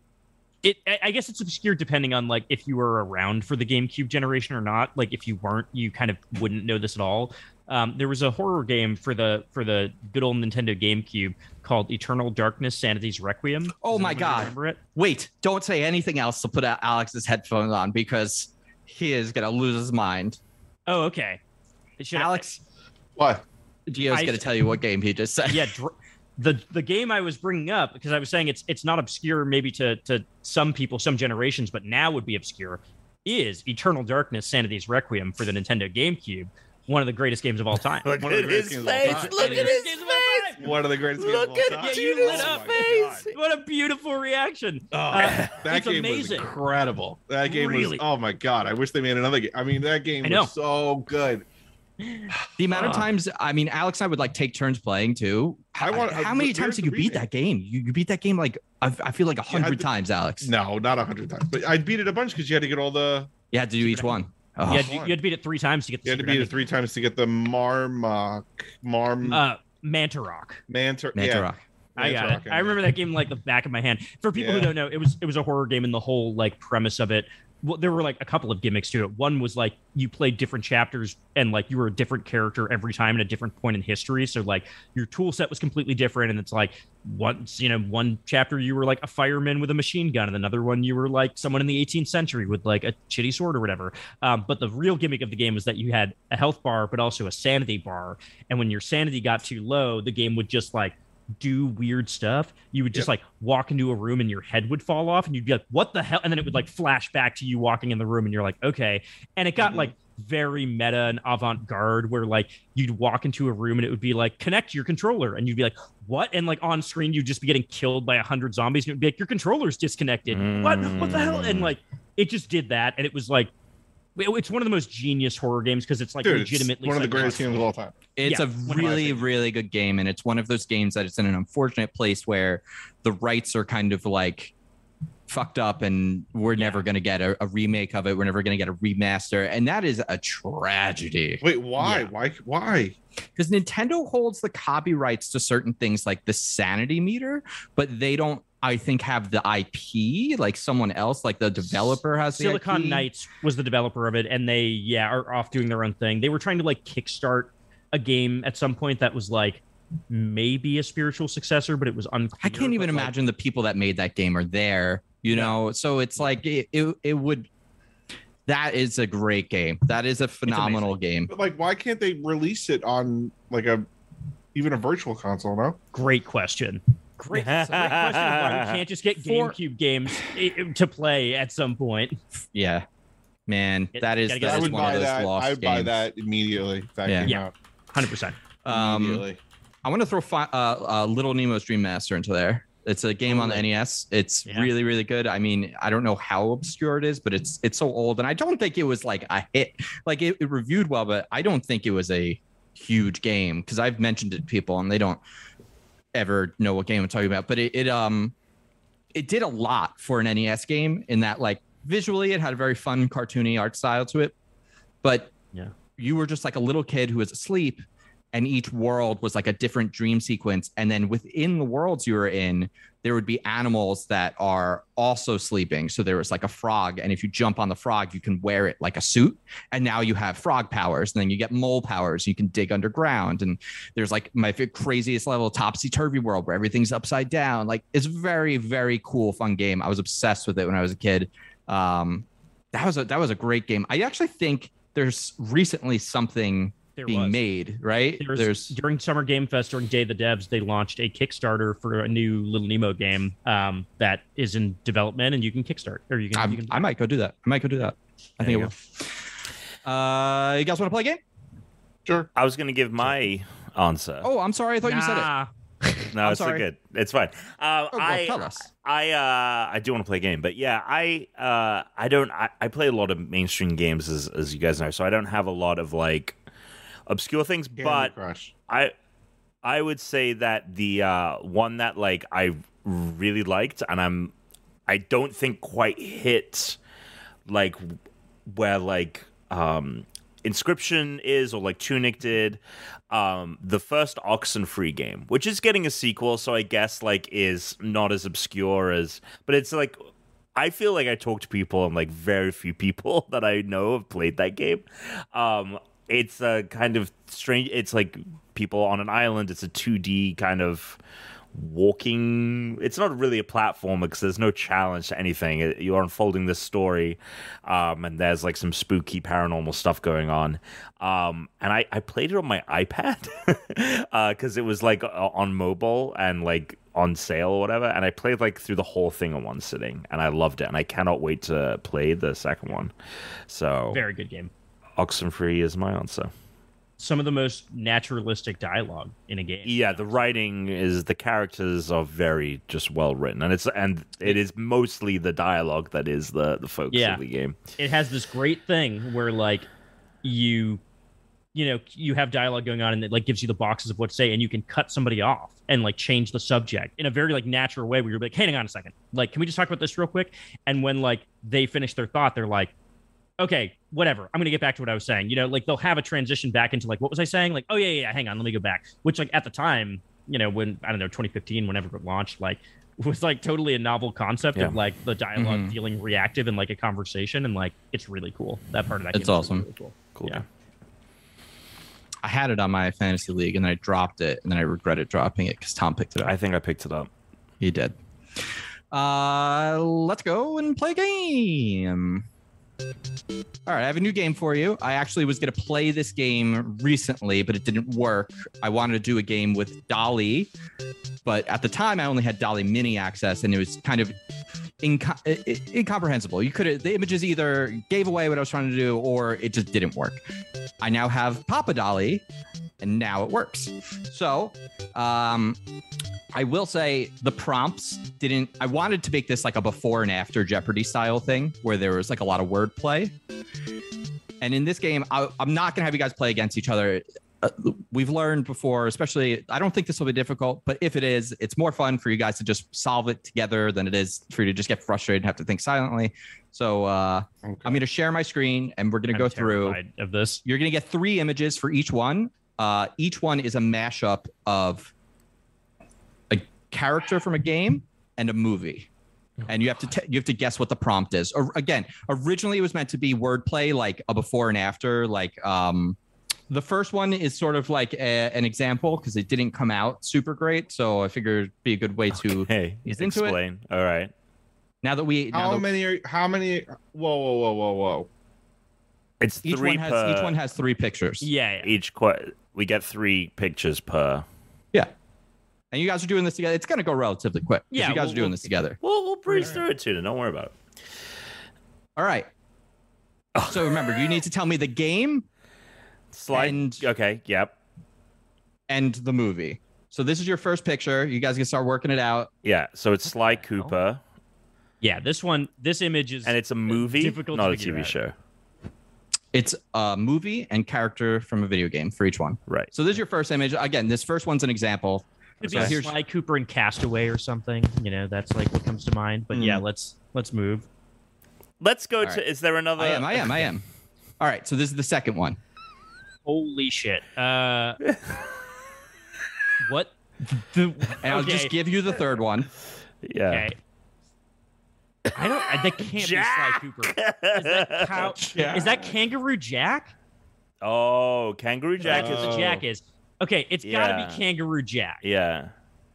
it. I, I guess it's obscure depending on like if you were around for the GameCube generation or not. Like if you weren't, you kind of wouldn't know this at all. Um, there was a horror game for the for the good old Nintendo GameCube called Eternal Darkness: Sanity's Requiem. Oh Does my anyone God. Remember it? Wait, don't say anything else to put out Alex's headphones on because he is gonna lose his mind. Oh, okay. Should I- Alex, What? Gio's I- gonna tell you what game he just said. yeah, dr- the the game I was bringing up because I was saying it's it's not obscure maybe to to some people, some generations, but now would be obscure is Eternal Darkness: Sanity's Requiem for the Nintendo GameCube, one of the greatest games of all time. look One of at the his greatest games of all face. time. Look It at is. his face. One of the greatest games Look of all time. at Yeah, you lit Judas' up. Oh my face. What a beautiful reaction! God. Oh, Uh, that it's game amazing. was incredible. That game Really. was oh my god! I wish they made another game. I mean, that game I know. was so good. The amount of Ah. times, I mean, Alex and I would like take turns playing too. How, I want- how many there's times did the you beat remake. that game? You, you beat that game like I, I feel like a Yeah, I hundred did- times, Alex. No, not a hundred times, but I beat it a bunch because you had to get all the You had to do each one. Oh. you, had, you had to beat it three times to get the you had to secret beat it ending. three times to get the Marmok Marm Uh, Manta Rock. Mantor. Manta yeah, Rock. I got Mantarok, it. I remember that game in, like the back of my hand. For people who Yeah. don't know, it was it was a horror game, and the whole like premise of it. Well, there were like a couple of gimmicks to it. One was like you played different chapters, and like you were a different character every time at a different point in history. So like your tool set was completely different, and it's like once you know one chapter you were like a fireman with a machine gun, and another one you were like someone in the 18th century with like a shitty sword or whatever. Um, but the real gimmick of the game was that you had a health bar, but also a sanity bar, and when your sanity got too low, the game would just like do weird stuff. You would just like walk into a room and your head would fall off and you'd be like, what the hell? And then it would like flash back to you walking in the room and you're like, okay. And it got Mhm. like very meta and avant garde where like you'd walk into a room and it would be like, connect your controller. And you'd be like, what? And like on screen, you'd just be getting killed by a hundred zombies and it'd be like, your controller's disconnected. What? What the hell? And Mm. like, it just did that. And it was like, it- it's one of the most genius horror games because it's like Dude, it's legitimately one of the greatest games of all time. It's Yeah, a one of my really, favorites. really good game, and it's one of those games that it's in an unfortunate place where the rights are kind of like fucked up, and we're never going to get a, a remake of it. We're never going to get a remaster, and that is a tragedy. Wait, why? Yeah. Why? Why? because Nintendo holds the copyrights to certain things like the sanity meter, but they don't, I think, have the IP like someone else, like the developer has. the Silicon IP. Knights was the developer of it, and they yeah are off doing their own thing. They were trying to like kickstart a game at some point that was like maybe a spiritual successor, but it was unclear. I can't even but, like, imagine the people that made that game are there, you know? So it's like it, it, it would. That is a great game. That is a phenomenal game. But like, why can't they release it on like a even a virtual console? No, great question. Great, great question. Why we can't just get For- GameCube games i- i- to play at some point? Yeah, man, It- that is gotta get- that I is would one of buy those that. lost I would games. buy that immediately. If that Yeah. came Yeah. out Hundred percent. Um, immediately. I want to throw fi- uh, uh, Little Nemo's Dream Master into there. It's a game on the NES. It's Oh, Yeah. really, really good. I mean, I don't know how obscure it is, but it's it's so old, and I don't think it was like a hit. Like it, it reviewed well, but I don't think it was a huge game because I've mentioned it to people, and they don't ever know what game I'm talking about. But it, it um it did a lot for an NES game in that like visually it had a very fun cartoony art style to it, but Yeah. you were just like a little kid who was asleep and each world was like a different dream sequence and then within the worlds you were in there would be animals that are also sleeping so there was like a frog and if you jump on the frog you can wear it like a suit and now you have frog powers and then you get mole powers you can dig underground and there's like my f- craziest level topsy turvy world where everything's upside down like it's very very cool fun game i was obsessed with it when i was a kid um that was a that was a great game i actually think there's recently something There being was. made right There was- during Summer Game Fest, during Day of the Devs, they launched a Kickstarter for a new Little Nemo game um, that is in development, and you can kickstart or you can. You I'm, can I might go do that. I might go do that. I There think you I will. Uh, you guys want to play a game? Sure. I was gonna give my answer. Oh, I'm sorry. I thought you said it. Nah. no, I'm it's sorry. all good. It's fine. Uh, Oh, well, I tell us. I uh, I do want to play a game, but yeah, I uh, I don't I, I play a lot of mainstream games as as you guys know, so I don't have a lot of like obscure things. Candy but Crush. I I would say that the uh, one that like I really liked, and I'm I don't think quite hit like where like um inscription is or like tunic did um the first oxen free game which is getting a sequel so i guess like is not as obscure as but it's like i feel like i talk to people and like very few people that i know have played that game um it's a kind of strange it's like people on an island it's a 2d kind of walking it's not really a platformer because there's no challenge to anything It- you're unfolding this story um, and there's like some spooky paranormal stuff going on um, and I, I played it on my ipad because it was like o- on mobile and like on sale or whatever and i played like through the whole thing in one sitting and i loved it and i cannot wait to play the second one Oh. so Very good game. oxenfree is my answer Some of the most naturalistic dialogue in a game. yeah the writing is the characters are very just well written and it's and it is mostly the dialogue that is the the focus Yeah. of the game it has this great thing where like you you know you have dialogue going on and it like gives you the boxes of what to say and you can cut somebody off and like change the subject in a very like natural way where you're like hang on a second like can we just talk about this real quick and when like they finish their thought they're like okay whatever i'm gonna get back to what i was saying you know like they'll have a transition back into like what was i saying like oh yeah yeah, yeah hang on let me go back which like at the time you know when i don't know 2015 whenever it launched like was like totally a novel concept of Yeah. like the dialog Mhm. feeling reactive in like a conversation and like it's really cool that part of that It's game is awesome. really cool. cool Yeah. I had it on my fantasy league and then I dropped it and then I regretted dropping it because Tom picked it up. i think i picked it up he did. Uh, let's go and play a game. All right, I have a new game for you. I actually was going to play this game recently, but it didn't work. I wanted to do a game with Dolly, but at the time I only had Dolly Mini access, and it was kind of inco- i- i- incomprehensible. You could the images either gave away what I was trying to do, or it just didn't work. I now have Papa Dolly, and now it works. So, um, I will say the prompts didn't. I wanted to make this like a before and after Jeopardy style thing where there was like a lot of wordplay. And in this game, I, I'm not going to have you guys play against each other. Uh, we've learned before, especially, I don't think this will be difficult, but if it is, it's more fun for you guys to just solve it together than it is for you to just get frustrated and have to think silently. So uh, I'm going to share my screen and we're going to I'm go through terrified of this you're gonna get three images for each one. Uh, each one is a mashup of a character from a game and a movie, Oh, and you have to t- you have to guess what the prompt is. Or, again, originally it was meant to be wordplay, like a before and after. Like um, the first one is sort of like a- an example because it didn't come out super great, so I figured it'd be a good way to. hey He's into it. explain all right Now that we now How that many are how many whoa whoa whoa whoa whoa. It's each three one has per each one has three pictures. yeah, yeah. each qu- we get three pictures per. Yeah. And you guys are doing this together. It's gonna go relatively quick. 'cause Yeah, you guys we'll- are doing we'll- this together. We'll we'll breeze through it, too. Don't worry about it. All right. So remember, you need to tell me the game Slide. And- okay. Yep. and the movie. So this is your first picture. You guys can start working it out. Yeah, so it's Sly the hell? Cooper, Yeah, this one, this image is and it's a movie, difficult to not a figure TV out. show. It's a movie and character from a video game for each one. Right. So this is your first image. Again, this first one's an example. could so be here's- Sly Cooper and Castaway or something. You know, that's like what comes to mind. But Hmm. yeah, let's let's move. Let's go All to. right. Is there another? I am. I am. I am. All right. So this is the second one. Holy shit! Uh, what? And I'll Okay. just give you the third one. Yeah. Okay. I don't. I- That can't Jack! be Sly Cooper. Is that, cow- Jack. is that Kangaroo Jack? Oh, Kangaroo Jack That's is. what Oh. Jack is. Okay, it's got to Yeah. be Kangaroo Jack. Yeah.